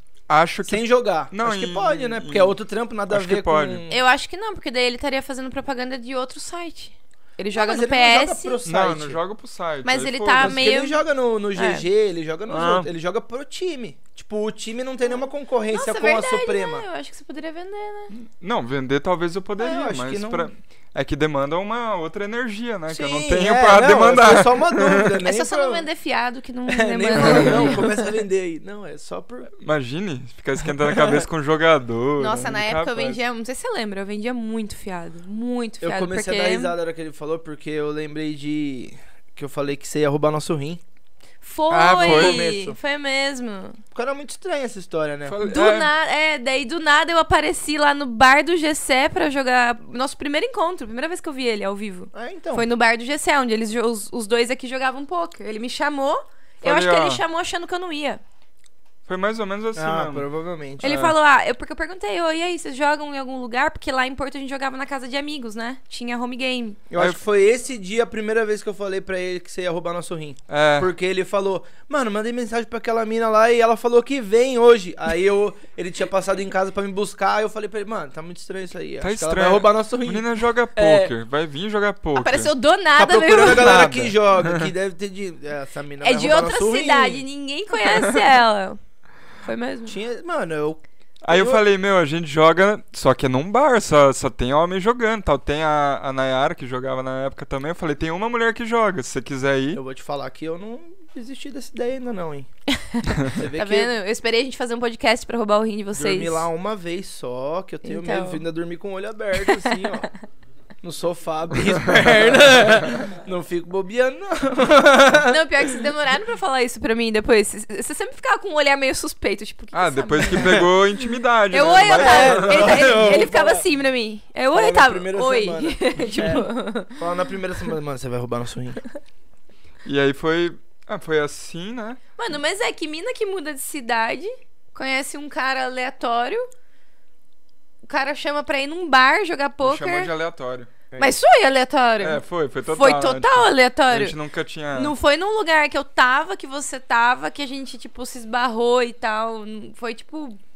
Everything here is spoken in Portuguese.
acho que sem jogar. Não, acho que em- pode, né? Porque em- é outro trampo, nada acho a que ver pode. com. um- Eu acho que não, porque daí ele estaria fazendo propaganda de outro site. Ele joga Ah, mas no ele não joga PS. pro não, eu site. não jogo pro site. Mas aí ele foda-se. tá Porque meio- É. Ele joga no, no GG, ele joga nos Ah. outros, ele joga pro time. Tipo, o time não tem nenhuma concorrência Nossa, com verdade, a Suprema. Né? Eu acho que você poderia vender, né? Não, vender talvez Ah, eu eu poderia, acho que mas não- pra- é que demanda uma outra energia, né? que eu não Sim, tenho é, pra não, demandar. É só uma dúvida, né? é só você não vender né, fiado que não É, nem demanda. pra- não, começa a vender aí. Não, é só por. Imagine ficar esquentando a cabeça com um jogador. Nossa, um na época eu capaz. vendia, não sei se você lembra, eu vendia muito fiado. Muito Eu fiado. comecei porque... a dar risada na hora que ele falou, porque eu lembrei de. Que eu falei que você ia roubar nosso rim. Foi, Ah, foi. foi. Começo. mesmo. Porque era muito estranha essa história, né? Falei- Do é, nada, é, daí do nada eu apareci lá no bar do GC pra jogar nosso primeiro encontro, primeira vez que eu vi ele ao vivo. Ah, então. Foi no bar do GC, onde eles, jo- os, os dois aqui jogavam poker. Ele me chamou, eu Falei, acho que ó. ele chamou achando que eu não ia. Foi mais ou menos assim ah, mesmo. provavelmente. Ele É. falou, ah, eu, porque eu perguntei, ô, e aí, vocês jogam em algum lugar? Porque lá em Porto a gente jogava na casa de amigos, né? Tinha home game. Eu Aí acho que foi esse dia a primeira vez que eu falei pra ele que você ia roubar nosso rim. É. Porque ele falou, mano, mandei mensagem pra aquela mina lá e ela falou que vem hoje. Aí eu, ele tinha passado em casa pra me buscar, aí eu falei pra ele, mano, tá muito estranho isso aí. Tá acho que ela estranho. vai roubar nosso rim. Menina joga poker, vai vir jogar poker. É. Apareceu do Tá nada, procurando a meu. galera Nada. que joga, que deve ter de. Essa mina É vai de roubar outra nosso rim. cidade, né? ninguém conhece ela. Foi mesmo? Tinha, mano, eu. Aí eu Eu- falei, meu, a gente joga, só que é num bar, só, só tem homem jogando e tal. Tem a, a Nayara que jogava na época também. Eu falei, tem uma mulher que joga, se você quiser ir. Eu vou te falar que eu não desisti dessa ideia ainda, não, hein? Você vê Tá que eu vendo? Eu esperei a gente fazer um podcast pra roubar o rim de vocês. dormi lá um- uma vez só, que eu tenho Então. medo de ainda dormir com o olho aberto, assim, ó. No sofá, abrir as pernas. Não fico bobeando, não. Não, pior que vocês demoraram pra falar isso pra mim depois. Vocês- Você sempre ficava com um olhar meio suspeito, tipo, o que que Ah, essa depois que pegou intimidade. Eu né? oi, Mas- Otávio. É, Ele, ele- eu vou ele ficava falar. assim pra mim. É Fala oi, na Otávio. primeira Oi. semana. tipo, Fala na primeira semana, mano, você vai roubar nosso rim. E aí foi. Ah, foi assim, né? mano, mas é que mina que muda de cidade, conhece um cara aleatório, o cara chama pra ir num bar jogar Me Chamou poker. de aleatório. Mas foi aleatório. É, foi, foi total. foi né? total Tipo, a aleatório. gente nunca tinha. Não foi num lugar que eu tava, que você tava, que a gente, tipo, se esbarrou e tal. Não- Foi tipo.